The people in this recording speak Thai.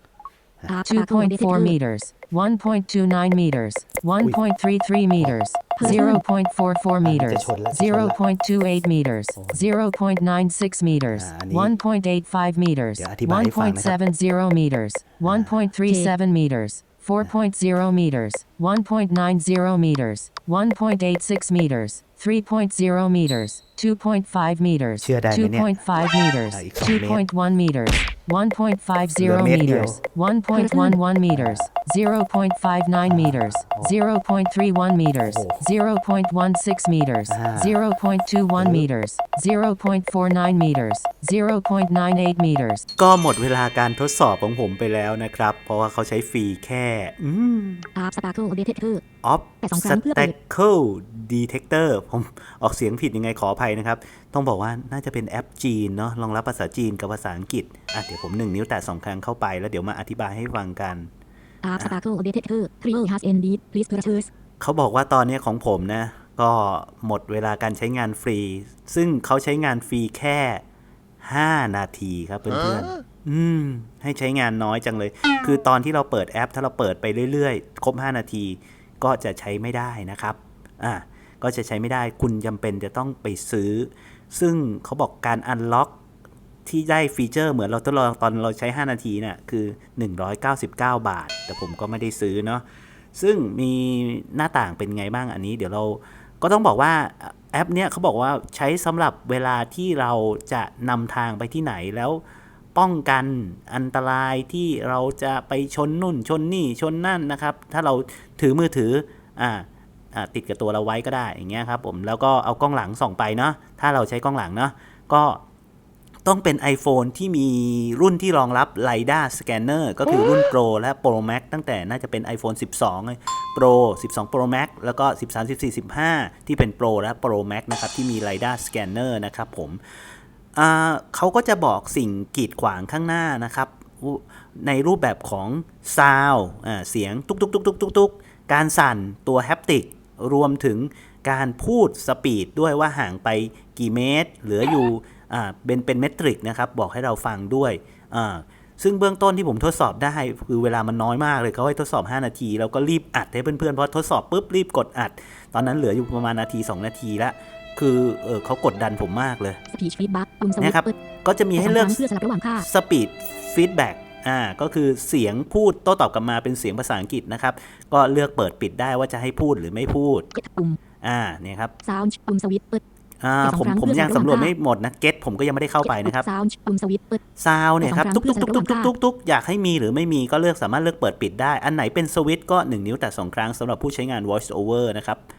อาร์สตาร์เคิลเดเทคเตอ2.4ร์ meters, 1.29 meters, 1.33 meters, 0.44 meters, 0.28 meters, 0.96 meters, 1.85 meters, 1.70 meters, 1.37 meters, 4.0 meters, 1.90 meters, 1.86 meters, 3.0 meters, 2.5 meters, 2.5 meters, 2.1 meters, 1.50เมตรเดียว meters, 1.11 meters, 0.59 meters, 0.31 meters, 0.16 meters, 0.21 meters, 0.49 meters, 0.98 meters, ก็หมดเวลาการทดสอบของผมไปแล้วนะครับ เพราะว่าเขาใช้ฟรีแค่ อืมอาร์สตาร์เคิลเดเทคเตอร์ แต่สองครั้งเพื่อเปิด Obstacle Detector ผมออกเสียงผิดยังไงขออภัยนะครับ ต้องบอกว่าน่าจะเป็นแอปจีนเนาะรองรับภาษาจีนกับภาษาอังกฤษอะเดี๋ยวผมหนึ่งนิ้วแตะสองครั้งเข้าไปแล้วเดี๋ยวมาอธิบายให้ฟังกันอาร์สตาร์เคิลเดเทคเตอร์ทริลฮัสเอนดีพลีสเพอร์เชสเขาบอกว่าตอนนี้ของผมนะ ก็หมดเวลาการใช้งานฟรี ซึ่งเขาใช้งานฟรีแค่ 5 นาทีครับเพื่อนๆอืม ให้ใช้งานน้อยจังเลย คือตอนที่เราเปิดแอป ถ้าเราเปิดไปเรื่อยๆ ครบ 5 นาที ก็จะใช้ไม่ได้นะครับอะก็จะใช้ไม่ได้คุณจำเป็นจะต้องไปซื้อ ซึ่งเขาบอกการอันล็อกที่ได้ฟีเจอร์เหมือนเราทดลองตอนเราใช้ 5 นาทีเนี่ยคือ 199 บาท แต่ผมก็ไม่ได้ซื้อเนาะซึ่งมีหน้าต่างเป็นไงบ้างอันนี้ เดี๋ยวเราก็ต้องบอกว่าแอปเนี้ยเขาบอกว่าใช้สำหรับเวลาที่เราจะนำทางไปที่ไหนแล้ว ป้องกันอันตรายที่เราจะไปชนนู่นชนนี่ชนนั่นนะครับ ถ้าเราถือมือถืออ่าติดกับตัวเราไว้ก็ได้อย่างเงี้ยครับผมแล้วก็เอากล้องหลังส่องไปเนาะถ้าเราใช้กล้องหลังเนาะก็ต้องเป็น iPhone ที่มีรุ่นที่รองรับ LiDAR Scanner ก็คือรุ่น Pro และ Pro Max ตั้งแต่น่าจะเป็น iPhone 12 Pro 12 Pro Max แล้วก็ 13 14 15 ที่เป็น Pro และ Pro Max นะครับ ที่มี LiDAR Scanner นะครับผม เขาก็จะบอกสิ่งกีดขวางข้างหน้านะครับ ในรูปแบบของ Sound อ่าเสียงตุกตุกตุกตุกตุกตุกการสั่นตัว Haptic รวมถึงการพูดสปีดด้วยว่าห่างไปกี่เมตร เหลืออยู่เป็นเป็นเมตริกนะครับ บอกให้เราฟังด้วยซึ่งเบื้องต้นที่ผมทดสอบได้ คือเวลามันน้อยมากเลยเขาให้ทดสอบ 5 นาทีแล้วก็รีบอัดให้เพื่อนๆเพราะทดสอบปุ๊บรีบกดอัด ตอนนั้นเหลืออยู่ประมาณนาที 2 นาทีละ คือเออเขากดดันผมมากเลยสปีชฟีดบัคปุ่มสวิตนะช์ครับเปิดก็จะมีให้เลือกแต่สองครั้งเพื่อสลับระหว่างค่า Speed Feedback อ่าก็คือเสียงพูดโต้ตอบกลับมาเป็นเสียงภาษาอังกฤษนะครับ ก็เลือกเปิดปิดได้ว่าจะให้พูดหรือไม่พูดเก็ตปุ่มอ่าเนี่ยครับซาวน์ปุ่มสวิตช์เปิดอ่าแต่สผองมครั้งผมเพื่อยังสลับสำรวจระหว่างไม่หมดนะเก็ตผมก็ยังไม่ได้เข้าไปนะครับซาวน์ปุ่มสวิตช์เปิดซาวเนี่ยครับแต่ตุ๊กสองตุ๊กครั้ตุ๊งกตุ๊กตุ๊กตุ๊กตุ๊กอยากให้มีหรือไม่มีก็เลือกสามารถเลือกเปิดปิดได้ อันไหนเป็นสวิตช์ก็ 1 นิ้วแต่ 2 ครั้งสำหรับผู้ใช้งาน voice over นะครับ